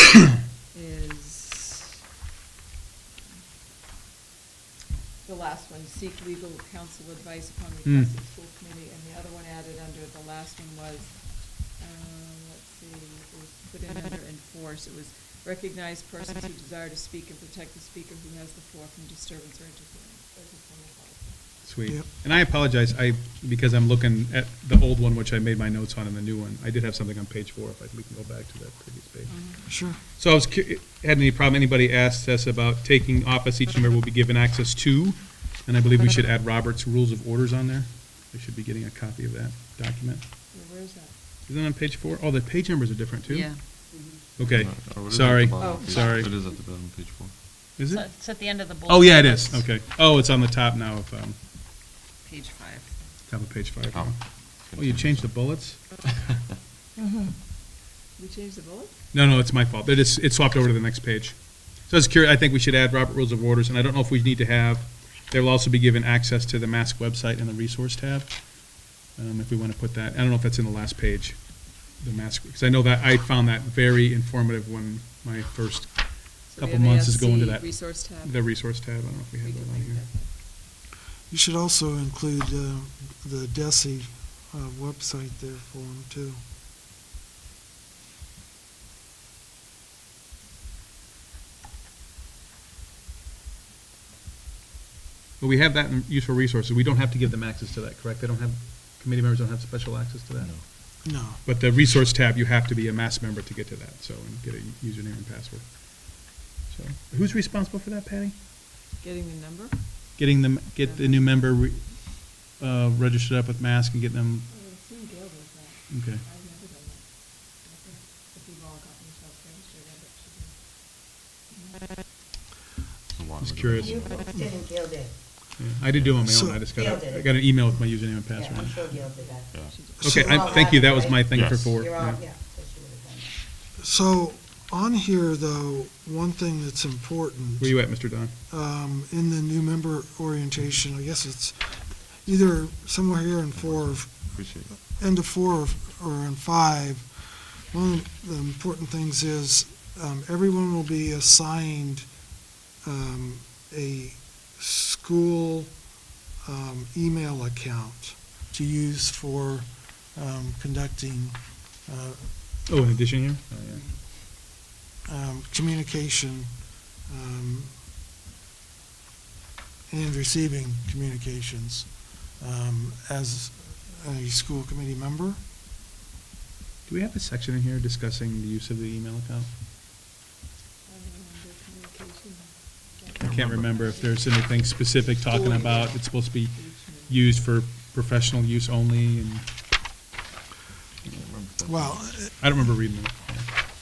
is the last one, seek legal counsel advice upon Hmm. request of school committee, and the other one added under, the last one was, um, let's see, it was put in under enforce, it was recognize persons who desire to speak and protect the speaker who has the floor from disturbance or interference. Those are some of the policies. Sweet. Yep. And I apologize, I, because I'm looking at the old one, which I made my notes on, and the new one. I did have something on page four, if I, we can go back to that previous page. Mm-hmm. Sure. So I was, cu- had any problem, anybody asked us about taking office, each member will be given access to, and I believe we should add Robert's Rules of Orders on there. They should be getting a copy of that document. Yeah, where's that? Isn't it on page four? Oh, the page numbers are different, too? Yeah. Okay, Mm-hmm. No, or it is at sorry, the bottom of Oh, page- sorry. It is at the bottom of page four. Is So it? It's at the end of the bullet. Oh, yeah, it is, points, okay. Oh, it's on the top now of, um, Page five. top of page five. Oh. Oh, you changed the bullets? We changed the bullet? No, no, it's my fault. They just, it swapped over to the next page. So I was curious, I think we should add Robert Rules of Orders, and I don't know if we need to have, they will also be given access to the mask website and the resource tab, um, if we want to put that, I don't know if that's in the last page, the mask, because I know that, I found that very informative when my first, So the couple months is going to MASC that. Resource tab. the resource tab, I don't know if we We had can that on make here. that. You should also include uh, the DESI uh, website there for them too. But we have that in useful resources, we don't have to give them access to that, correct? They don't have, committee members don't have special access to that? No. But the resource tab, you have to be a mass member to get to that, so, and get a username and password. So, who's responsible for that, Patty? Getting the number? Getting them, get the new member re- uh, registered up with mask and get them, I would assume Gail does that. okay. I've never done that. I think if we've all gotten ourselves registered, I bet she The one Just with the curious. bullets. Didn't Gil did. Yeah, I did do it on my own, I just got, a- I got an email with my username and Yeah, I'm sure password. Gil did that. Yeah. Okay, I, thank you, that was my thing for Yes. four. You're all, yeah. yeah, so she would have done that. So on here though, one thing that's important. Where you at, Mr. Don? um, in the new member orientation, I guess it's either somewhere here in four, or- Appreciate it. end of four or in five, one of the important things is, um, everyone will be assigned, um, a school, um, email account to use for, um, conducting, uh, Oh, in addition here? Oh, yeah. um, communication, um, and receiving communications, um, as a school committee member. Do we have a section in here discussing the use of the email account? I can't remember if there's anything specific talking about, it's supposed to be used for professional use only, and Can't remember if that's- Well, I don't remember reading it.